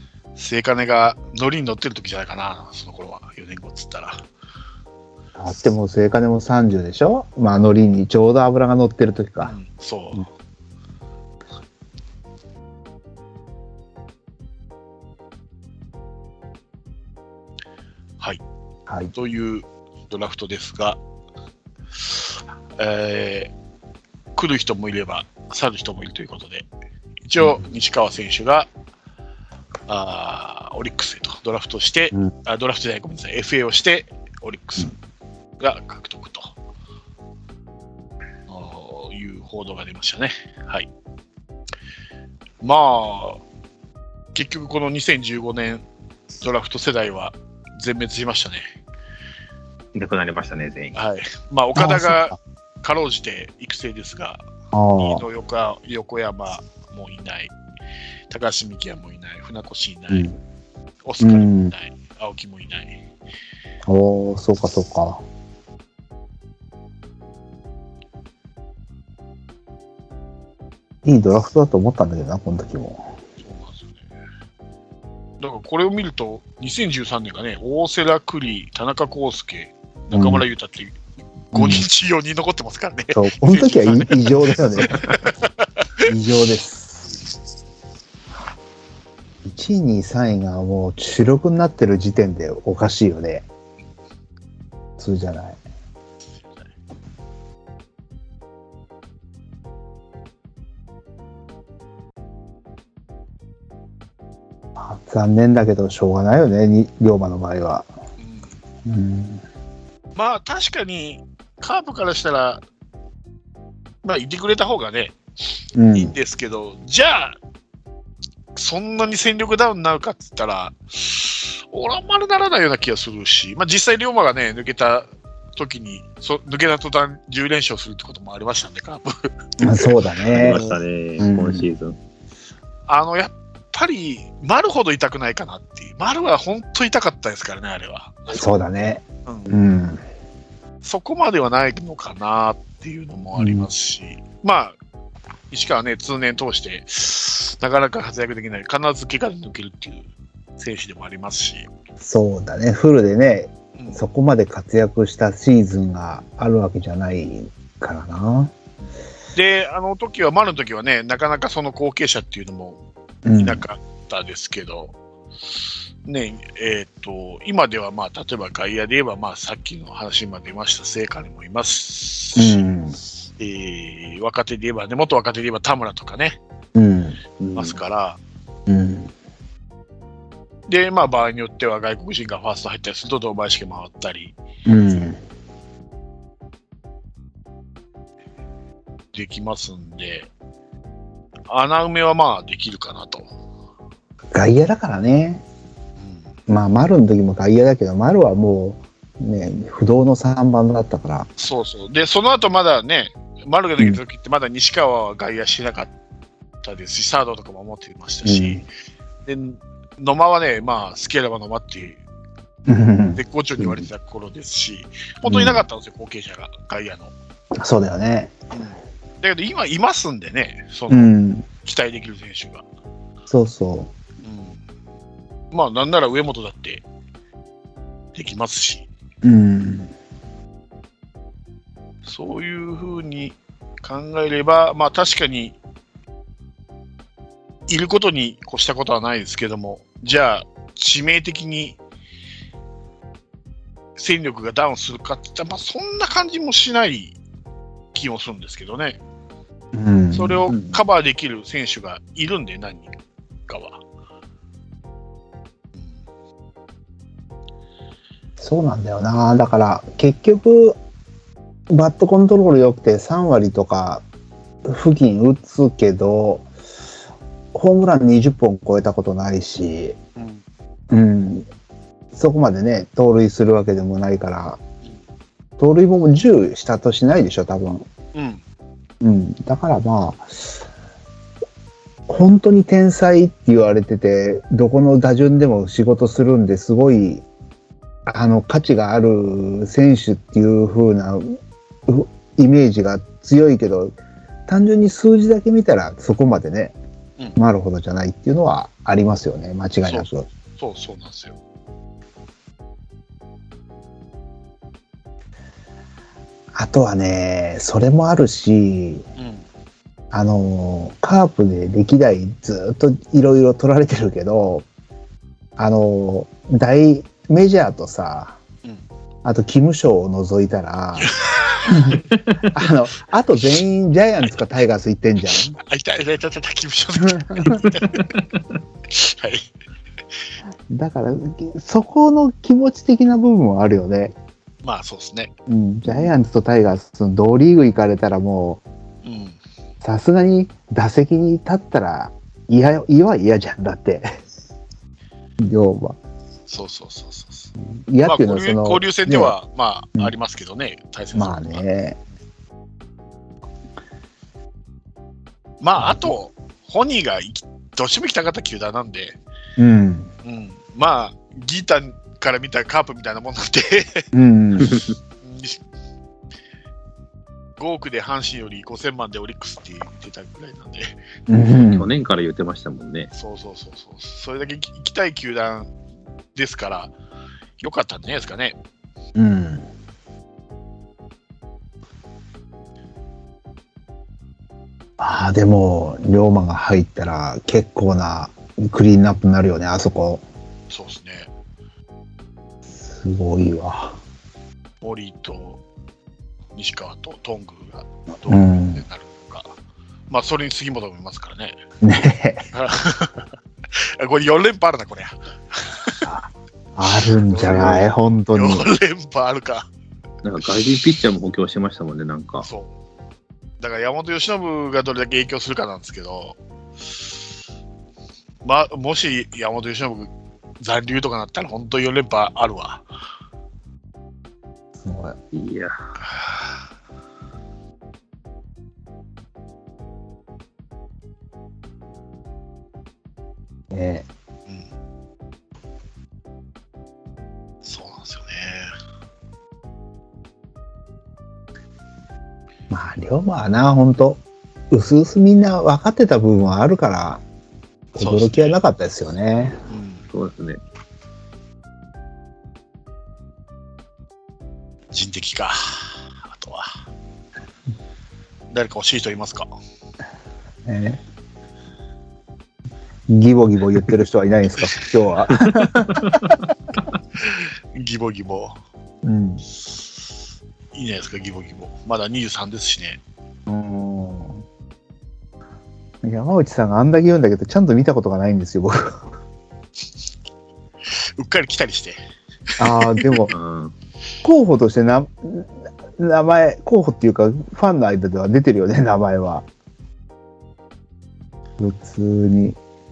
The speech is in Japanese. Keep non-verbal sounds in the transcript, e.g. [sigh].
末金が乗りに乗ってる時じゃないかな、その頃は。4年後っつったら。あっても末金も30でしょ？まあ海苔にちょうど油が乗ってる時か。うん、そう。うんはい。はい。というドラフトですが、えー来る人もいれば、去る人もいるということで、一応、西川選手が、あーオリックスへとドラフトして、うんあドラフトじゃない、ごめんなさい、FA をして、オリックスが獲得と、いう報道が出ましたね。はい。まあ、結局この2015年ドラフト世代は全滅しましたね。いなくなりましたね、全員。はい。まあ、岡田あがかろうじて育成ですが、飯野横横山もいない、高橋美希也もいない、船越いない、うん。オスカルもいない、青木もいない。おお、そうかそうか。いいドラフトだと思ったんだけどな、この時も。そうなんですよね。だからこれを見ると、2013年がね、大瀬良栗、田中康介、中村優太っていう、5人中4人残ってますからね。そう、この時はい [laughs] 異常だよね。[laughs] 異常です。1位、2位、3位がもう主力になってる時点でおかしいよね。普通じゃない。まあ残念だけど、しょうがないよね、に龍馬の場合は。うんうん。まあ、確かに、カープからしたら、まあ、いてくれた方がね、うんいいんですけど、じゃあ、そんなに戦力ダウンになるかって言ったら、俺はあんまりならないような気がするし、まあ、実際、龍馬がね、抜けた時にそ抜けた途端、10連勝するってこともありましたんで、カープ。まあそうだありねま。したね、うん今シーズン。あの、やっぱり、丸ほど痛くないかなっていう。丸は本当痛かったですからね、あれは。そうだね。うんうん。そこまではないのかなっていうのもありますし、まあ、石川ね、通年通して、なかなか活躍できない、必ず怪我で抜けるっていう選手でもありますし、そうだね。フルでね、うんそこまで活躍したシーズンがあるわけじゃないからな。で、あの時は、丸の時はね、なかなかその後継者っていうのもうんいなかったですけど、ね、えっ、と、今では、まあ、例えば外野で言えば、まあ、さっきの話にも出ました、聖火にもいますし、うん。えー若手で言えばね、元若手で言えば田村とかね、うん。いますから、うん。で、まあ、場合によっては外国人がファースト入ったりすると、堂林家回ったりうん。できますんで、穴埋めはまあできるかなと。外野だからね。まあ、丸の時も外野だけど、丸はもう、ね、不動の3番だったから。そうそう。で、その後まだね、丸が抜けた時ってまだ西川は外野しなかったですし、サードとかも持ってましたし、で、野間はね、まあ、スケーラバ野間っていううん絶好調に言われてた頃ですし、本当にいなかったんですよ、後継者が、外野の。そうだよね。だけど今いますんでね、そうのん。期待できる選手が。そうそうんまあ、なんなら上本だってできますし、う。うん。そういうふうに考えれば、まあ確かに、いることに越したことはないですけども、じゃあ、致命的に戦力がダウンするかって言ったら、まあそんな感じもしない気もするんですけどね。うん。それをカバーできる選手がいるんで、何人かは。そうなんだよな。だから、結局、バットコントロール良くて3割とか付近打つけど、ホームラン20本超えたことないし、うん。うん、そこまでね、盗塁するわけでもないから、盗塁も10したとしないでしょ、多分。うん。うん、だからまあ、本当に天才って言われてて、どこの打順でも仕事するんですごい、あの、価値がある選手っていう風なうイメージが強いけど、単純に数字だけ見たらそこまでね、うんなるほどじゃないっていうのはありますよね、間違いなく。そう、そうなんですよ。あとはね、それもあるし、うん。あの、カープで歴代ずっといろいろ取られてるけど、あの、大メジャーとさ、うんあと、キム賞を除いたら、[laughs] あの、あと全員ジャイアンツかタイガース行ってんじゃん。あ、いた、いた、いた、いた、キムショはい。だから、そこの気持ち的な部分はあるよね。まあ、そうですね。うん、ジャイアンツとタイガース、同リーグ行かれたらもうさすがに打席に立ったら嫌、嫌は嫌じゃん、だって。[laughs] 要は。そうそうそうそうそう。嫌っていうのはその、交流戦では、まあ、うんありますけどね、対戦まあ。ね。まあ、あと、本人がどうしても行きたかった球団なんで、うん。うん、まあ、ギータンから見たらカープみたいなもんなんで、うん。[laughs] 5億で阪神より5000万でオリックスって言ってたぐらいなんで、うん去年から言ってましたもんね。そうそうそうそう、それだけ行きたい球団ですから、よかったんじゃないですかね。うん。まあでも、龍馬が入ったら結構なクリーンナップになるよね、あそこ。そうですね。すごいわ。森と西川とトングがどうなるのか。まあ、それに杉本もいますからね。ね [laughs] これ4連覇あるな、これ。あるんじゃない？本当に。4連覇あるか。なんか外人ピッチャーも補強してましたもんね、なんか。そう。だから山本由伸がどれだけ影響するかなんですけど、まあ、もし山本由伸残留とかなったら、本当4連覇あるわ。すごいいや、ねうん。そうなんですよね。まあ、龍馬はな、本当うすうすみんな分かってた部分はあるから、驚きはなかったですよね。うん。そうですね。人的か。あとは。誰か欲しい人いますか？[laughs] ねギボギボ言ってる人はいないんですか？[laughs] 今日は。[laughs] ギボギボ。うん。いいじゃないですか、ギボギボ。まだ23ですしね。うん山内さんがあんだけ言うんだけど、ちゃんと見たことがないんですよ、僕。うっかり来たりして。ああ、でも、[laughs] うん。候補としてな、名前、候補っていうか、ファンの間では出てるよね、[laughs] 名前は。普通に。今